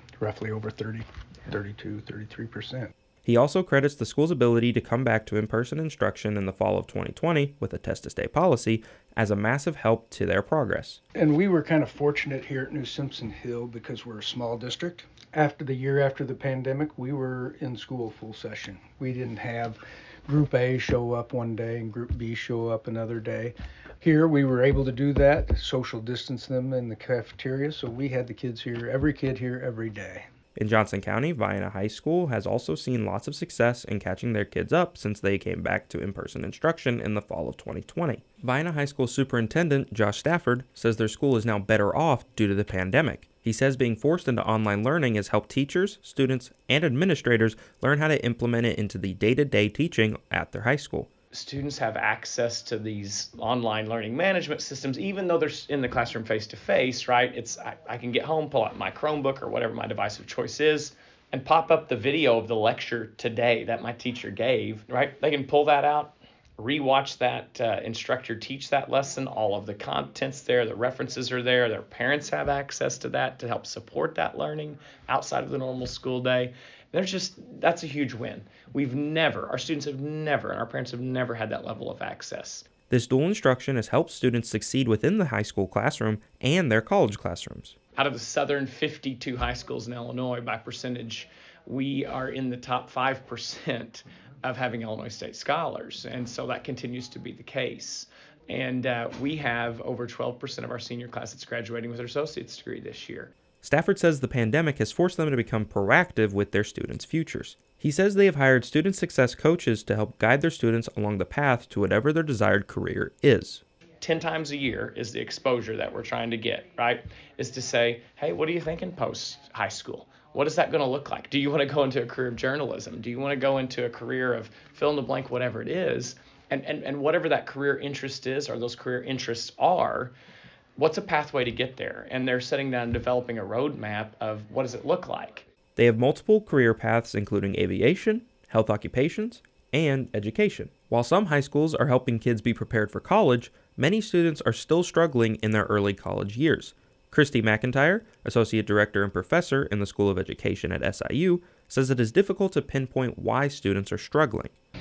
roughly over 30, 32, 33 percent. He also credits the school's ability to come back to in person instruction in the fall of 2020 with a test to stay policy as a massive help to their progress. And we were kind of fortunate here at New Simpson Hill because we're a small district. After the year after the pandemic, we were in school full session. We didn't have Group A show up one day and Group B show up another day. Here we were able to do that, social distance them in the cafeteria, so we had the kids here, every kid here every day. In Johnson County, Vienna High School has also seen lots of success in catching their kids up since they came back to in person instruction in the fall of 2020. Vienna High School Superintendent Josh Stafford says their school is now better off due to the pandemic. He says being forced into online learning has helped teachers, students, and administrators learn how to implement it into the day to day teaching at their high school students have access to these online learning management systems, even though they're in the classroom face to face, right? It's I, I, can get home, pull out my Chromebook or whatever my device of choice is, and pop up the video of the lecture today that my teacher gave, right? They can pull that out, rewatch that uh, instructor teach that lesson. All of the contents there, the references are there. Their parents have access to that to help support that learning outside of the normal school day. There's just that's a huge win. We've never, our students have never, and our parents have never had that level of access. This dual instruction has helped students succeed within the high school classroom and their college classrooms. Out of the southern 52 high schools in Illinois, by percentage, we are in the top 5% of having Illinois State scholars. And so that continues to be the case. And uh, we have over 12% of our senior class that's graduating with their associate's degree this year. Stafford says the pandemic has forced them to become proactive with their students' futures. He says they have hired student success coaches to help guide their students along the path to whatever their desired career is. 10 times a year is the exposure that we're trying to get, right? Is to say, hey, what are you thinking post high school? What is that going to look like? Do you want to go into a career of journalism? Do you want to go into a career of fill in the blank, whatever it is? And, and, and whatever that career interest is or those career interests are, what's a pathway to get there? And they're setting down and developing a roadmap of what does it look like. They have multiple career paths, including aviation, health occupations, and education. While some high schools are helping kids be prepared for college, many students are still struggling in their early college years. Christy McIntyre, Associate Director and Professor in the School of Education at SIU, says it is difficult to pinpoint why students are struggling.